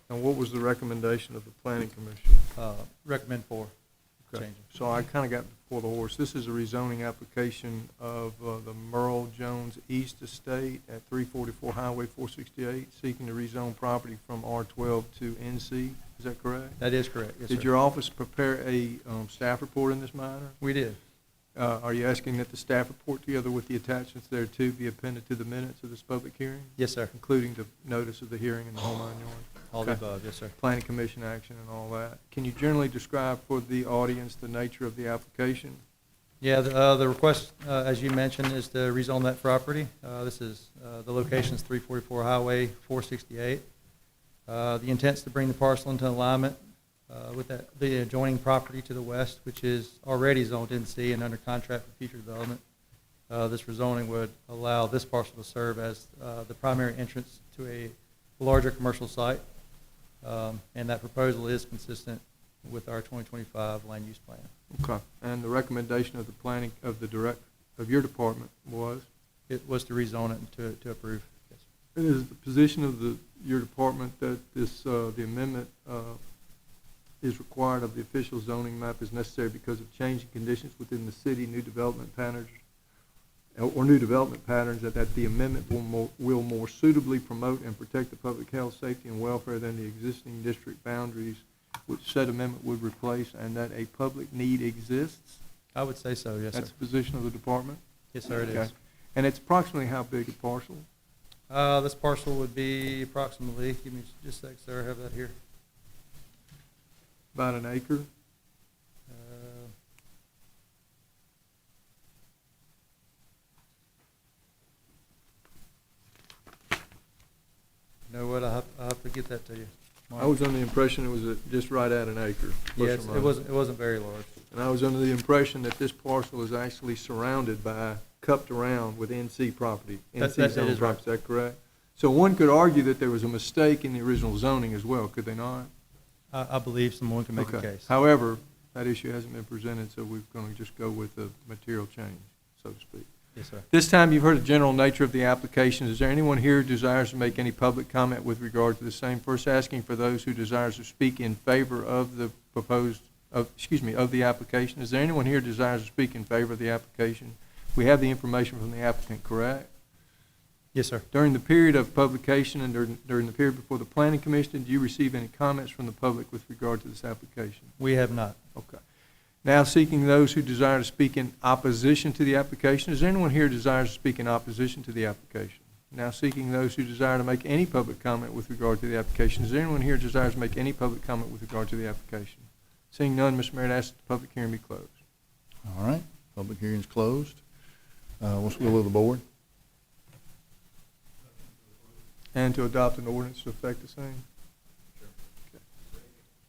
And what was the recommendation of the planning commission? uh, recommend for Okay. change. it. So I kind of got before the horse. This is a rezoning application of uh, the Merle Jones East Estate at 344 Highway 468, seeking to rezone property from R12 to NC. Is that correct? That is correct, yes, Did sir. your office prepare a um, staff report in this matter? We did, Uh, Are you asking that the staff report together with the attachments thereto be appended to the minutes of this public hearing, yes, sir, including the notice of the hearing in the home on yard? Oh. all the Okay. above, yes, sir. planning commission action and all that. Can you generally describe for the audience the nature of the application? Yeah, the, uh, the request, uh, as you mentioned, is to rezone that property. Uh, this is, uh, the location's three forty-four Highway four sixty-eight. Uh, the intent's to bring the parcel into alignment, uh, with that, the adjoining property to the west, which is already zoned NC and under contract for future development. Uh, this rezoning would allow this parcel to serve as, uh, the primary entrance to a larger commercial site. Um, and that proposal is consistent with our twenty twenty-five land use plan. Okay. And the recommendation of the planning, of the direct, of your department was? It was to rezone it and to, to approve. Yes. And is the position of the, your department that this, uh, the amendment, uh, is required of the official zoning map is necessary because of changing conditions within the city, new development patterns, or new development patterns, that, that the amendment will more, will more suitably promote and protect the public health, safety, and welfare than the existing district boundaries which said amendment would replace, and that a public need exists? I would say so, yes, sir. That's the position of the department? Yes, sir, it Okay. is. And it's approximately how big a parcel? Uh, this parcel would be approximately, give me just a sec, sir, I have that here. About an acre? Uh, You know what, I'll have, I'll have to get that to you. I was under the impression it was uh, just right at an acre. plus or Yes, it minus. wasn't, it wasn't very large. And I was under the impression that this parcel is actually surrounded by, cupped around with NC property, That- that- NC that zone is property, is that correct? So one could argue that there was a mistake in the original zoning as well, could they not? I, I believe someone can make a Okay. case. However, that issue hasn't been presented, so we're going to just go with the material change, so to speak. Yes, sir. This time, you've heard the general nature of the application. Is there anyone here who desires to make any public comment with regard to the same? First, asking for those who desires to speak in favor of the proposed, of, excuse me, of the application. Is there anyone here who desires to speak in favor of the application? We have the information from the applicant, correct? Yes, sir. During the period of publication and during, during the period before the planning commission, do you receive any comments from the public with regard to this application? We have not. Okay. Now seeking those who desire to speak in opposition to the application. Is there anyone here who desires to speak in opposition to the application? Now seeking those who desire to make any public comment with regard to the application. Is there anyone here who desires to make any public comment with regard to the application? Seeing none, Mr. Mayor, I ask that the public hearing be closed. All right, public hearing's closed. Uh, What's the will of the board? And to adopt an ordinance to effect the same.